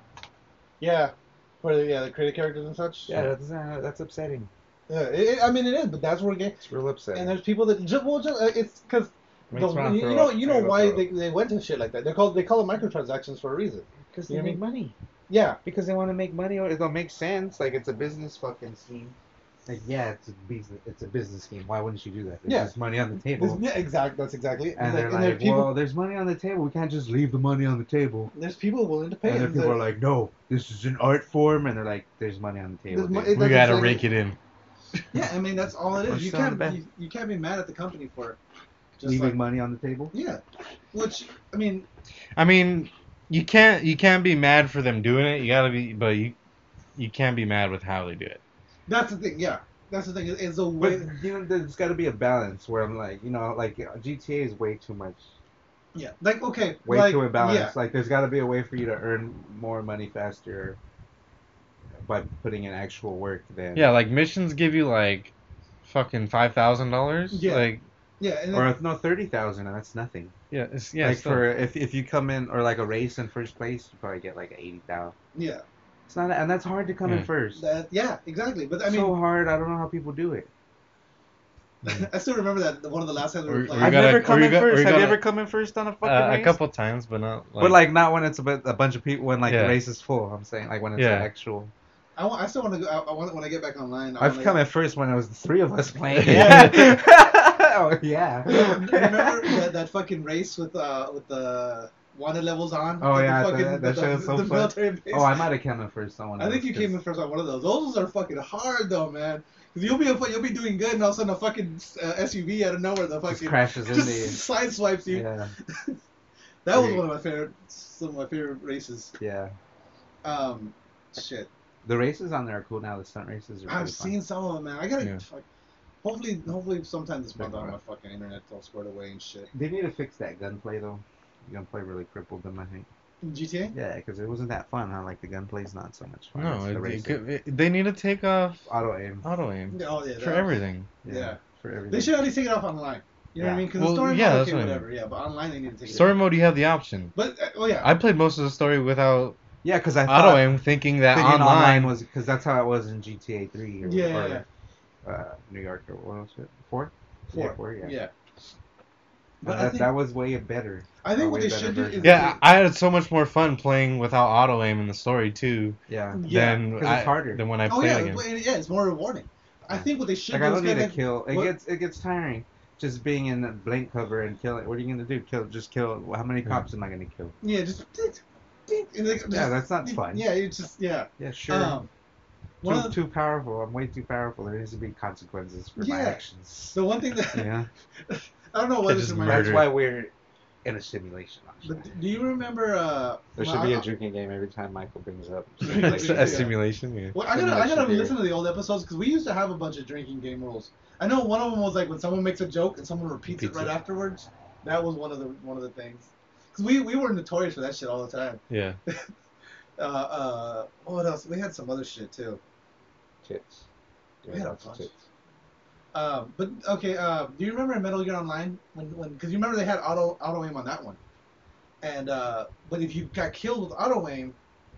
Yeah, for the, yeah the creative characters and such. Yeah, that's uh, that's upsetting. Yeah, it, it- I mean it is, but that's where game. It's real upsetting. And there's people that just well, just, uh, it's because you, Makes me wanna you throw know up. you I know go why throw they, they went to shit like that. They call they call it microtransactions for a reason. because you they know make what money Yeah, because they want to make money or it'll make sense. Like it's a business fucking scheme. Like yeah, it's a business. It's a business scheme. Why wouldn't you do that? There's Yeah. just money on the this, table. yeah, exactly. That's exactly. it. And Like, they're and there's like, people well, there's money on the table. We can't just leave the money on the table. there's people willing to pay. And then it. people are like, no, this is an art form. And they're like, there's money on the table. There's mo- dude. it- We That's gotta exactly- rake it in. Yeah, I mean that's all it Or is. You selling can't back. you, you can't be mad at the company for just Leaving like, money on the table. yeah, which I mean I mean, you can't you can't be mad for them doing it. You gotta be, but you you can't be mad with how they do it. that's the thing. Yeah, that's the thing. It's it's a But way. you know, there's got to be a balance where I'm like, you know, like GTA is way too much, Yeah, like okay, way like, too imbalanced. Yeah, Like there's got to be a way for you to earn more money faster by putting in actual work than Yeah, like missions give you like fucking five thousand dollars. Yeah. Like yeah, and then, Or if no thirty thousand, and that's nothing. yeah, it's, yeah. uh, like still- for if, if you come in or like a race in first place, you probably get like eighty thousand. yeah, It's not, and that's hard to come Yeah. in first. that, yeah, exactly. But I It's mean, so hard. I don't know how people do it. I still remember that one of the last times we Or- were or playing. you I've gotta- never or come you in got- or you first. Have you gotta- ever come in first on a fucking uh, race? a couple times, but not like, but like not when it's a, bu- a bunch of people. When like Yeah. the race is full. I'm saying like when it's Yeah. an actual. I, want, I still want to go. I, I want when I get back online. I I've wanna- come at first when it was the three of us playing. Yeah. oh yeah. remember that, that fucking race with uh with the wanted levels on. Oh, With the yeah, that- that with shit the- was so the fun. military base. oh, I might have come in first on one. I of think those, you came in 'cause- first on one of those. Those ones are fucking hard though, man. Cause you'll be a, fu- you'll be doing good, and all of a sudden a fucking uh, SUV out of nowhere the Just fucking crashes just into sideswipes you. you. Yeah. That was Great. one of my favorite some of my favorite races. Yeah. Um, shit, The races on there are cool now. The stunt races are. I've pretty fun. seen some of them, man. I gotta Yeah. fuck. Hopefully, hopefully sometime this month Check 'em I'll have my out. fucking internet all squared away and shit. They need to fix that gunplay though. Gunplay really crippled them, I think. GTA? Yeah, because it wasn't that fun. Huh? Like the gunplay's not so much fun. no, it's the it- it racing. could- it- they need to take off auto aim. auto aim Oh yeah. for that- everything. Yeah. For everything. They should at least take it off online. You know what I Yeah. mean? Because Well, the story yeah, mode, that's okay, what I mean. whatever. Yeah, but online they need to take Story it. mode, you have the option. But uh, oh yeah, I played most of the story without Yeah, because I thought auto aim, thinking that thinking online, online was because that's how it was in GTA three or, Yeah, yeah, or, Uh, New York or what was it four? Four. Yeah, four. Yeah. yeah. But I that, think- that was way better. I a think what way they better should do version. is Yeah, I I had so much more fun playing without auto aim in the story too Yeah. Yeah, than 'cause it's I- harder. than when I oh played yeah, again. it- yeah, it's more rewarding. I think what they should Like I do is love you kind to of kill. It what- gets it gets tiring. Just being in the blank cover and killing. What are you gonna do? Kill? Just kill? How many Yeah. cops am I gonna kill? yeah, just, and they- just- Yeah, that's not fun. Yeah, it's just yeah. Yeah, sure. Um, too, one of the, too powerful. I'm way too powerful. There needs to be consequences for my Yeah. actions. the one thing that Yeah. I don't know what They this just reminds. That's Murder. why we're in a simulation. But do you remember? Uh, There well, should be I- a drinking game every time Michael brings up. It's Yeah. a simulation. Yeah. Well, I gotta, I Simulation gotta theory. listen to the old episodes because we used to have a bunch of drinking game rules. I know one of them was like when someone makes a joke and someone repeats it Repeats right it. afterwards. That was one of the one of the things. Cause we, we were notorious for that shit all the time. yeah. Uh, uh, what else? We had some other shit too. Tits. We had a Lots of bunch. tits. Um, but okay, uh, do you remember in Metal Gear Online when when because you remember they had auto auto aim on that one, and uh, but if you got killed with auto aim,